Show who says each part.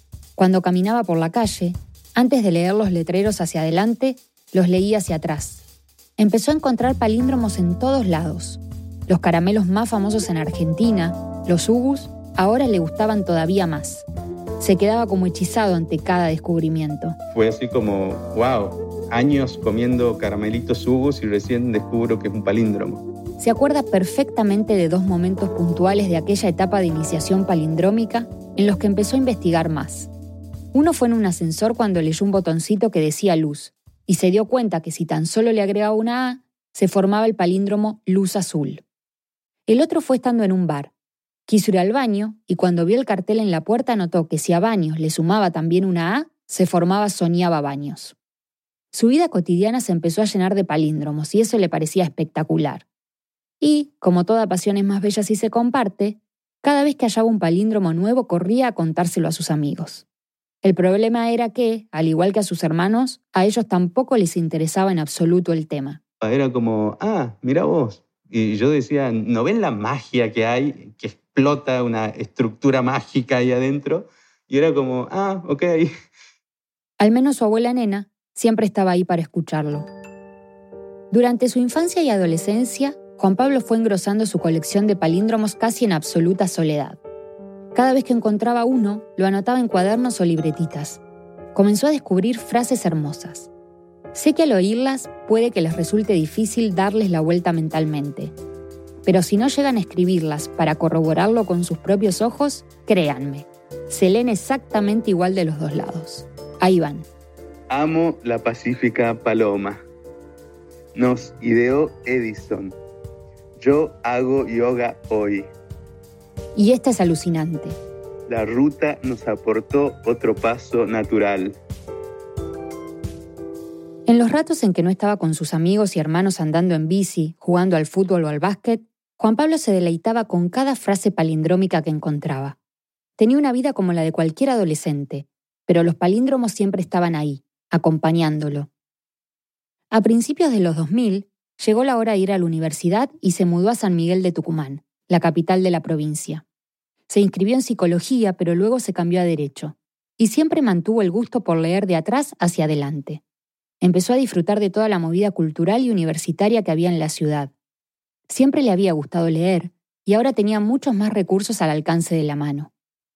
Speaker 1: Cuando caminaba por la calle, antes de leer los letreros hacia adelante, los leía hacia atrás. Empezó a encontrar palíndromos en todos lados. Los caramelos más famosos en Argentina, los ugus, ahora le gustaban todavía más. Se quedaba como hechizado ante cada descubrimiento.
Speaker 2: Fue así como, wow, años comiendo caramelitos ugus y recién descubro que es un palíndromo.
Speaker 1: Se acuerda perfectamente de dos momentos puntuales de aquella etapa de iniciación palindrómica en los que empezó a investigar más. Uno fue en un ascensor cuando leyó un botoncito que decía luz y se dio cuenta que si tan solo le agregaba una A, se formaba el palíndromo luz azul. El otro fue estando en un bar. Quiso ir al baño y cuando vio el cartel en la puerta notó que si a baños le sumaba también una A, se formaba soñaba baños. Su vida cotidiana se empezó a llenar de palíndromos y eso le parecía espectacular. Y, como toda pasión es más bella si se comparte, cada vez que hallaba un palíndromo nuevo corría a contárselo a sus amigos. El problema era que, al igual que a sus hermanos, a ellos tampoco les interesaba en absoluto el tema.
Speaker 2: Era como, ah, mira vos. Y yo decía, ¿no ven la magia que hay, que explota una estructura mágica ahí adentro? Y era como, ah, ok.
Speaker 1: Al menos su abuela nena siempre estaba ahí para escucharlo. Durante su infancia y adolescencia, Juan Pablo fue engrosando su colección de palíndromos casi en absoluta soledad. Cada vez que encontraba uno, lo anotaba en cuadernos o libretitas. Comenzó a descubrir frases hermosas. Sé que al oírlas puede que les resulte difícil darles la vuelta mentalmente, pero si no llegan a escribirlas para corroborarlo con sus propios ojos, créanme, se leen exactamente igual de los dos lados. Ahí van.
Speaker 2: Amo la pacífica paloma. Nos ideó Edison. Yo hago yoga hoy.
Speaker 1: Y esta es alucinante.
Speaker 2: La ruta nos aportó otro paso natural.
Speaker 1: En los ratos en que no estaba con sus amigos y hermanos andando en bici, jugando al fútbol o al básquet, Juan Pablo se deleitaba con cada frase palindrómica que encontraba. Tenía una vida como la de cualquier adolescente, pero los palíndromos siempre estaban ahí, acompañándolo. A principios de los 2000, llegó la hora de ir a la universidad y se mudó a San Miguel de Tucumán la capital de la provincia. Se inscribió en psicología, pero luego se cambió a derecho, y siempre mantuvo el gusto por leer de atrás hacia adelante. Empezó a disfrutar de toda la movida cultural y universitaria que había en la ciudad. Siempre le había gustado leer, y ahora tenía muchos más recursos al alcance de la mano.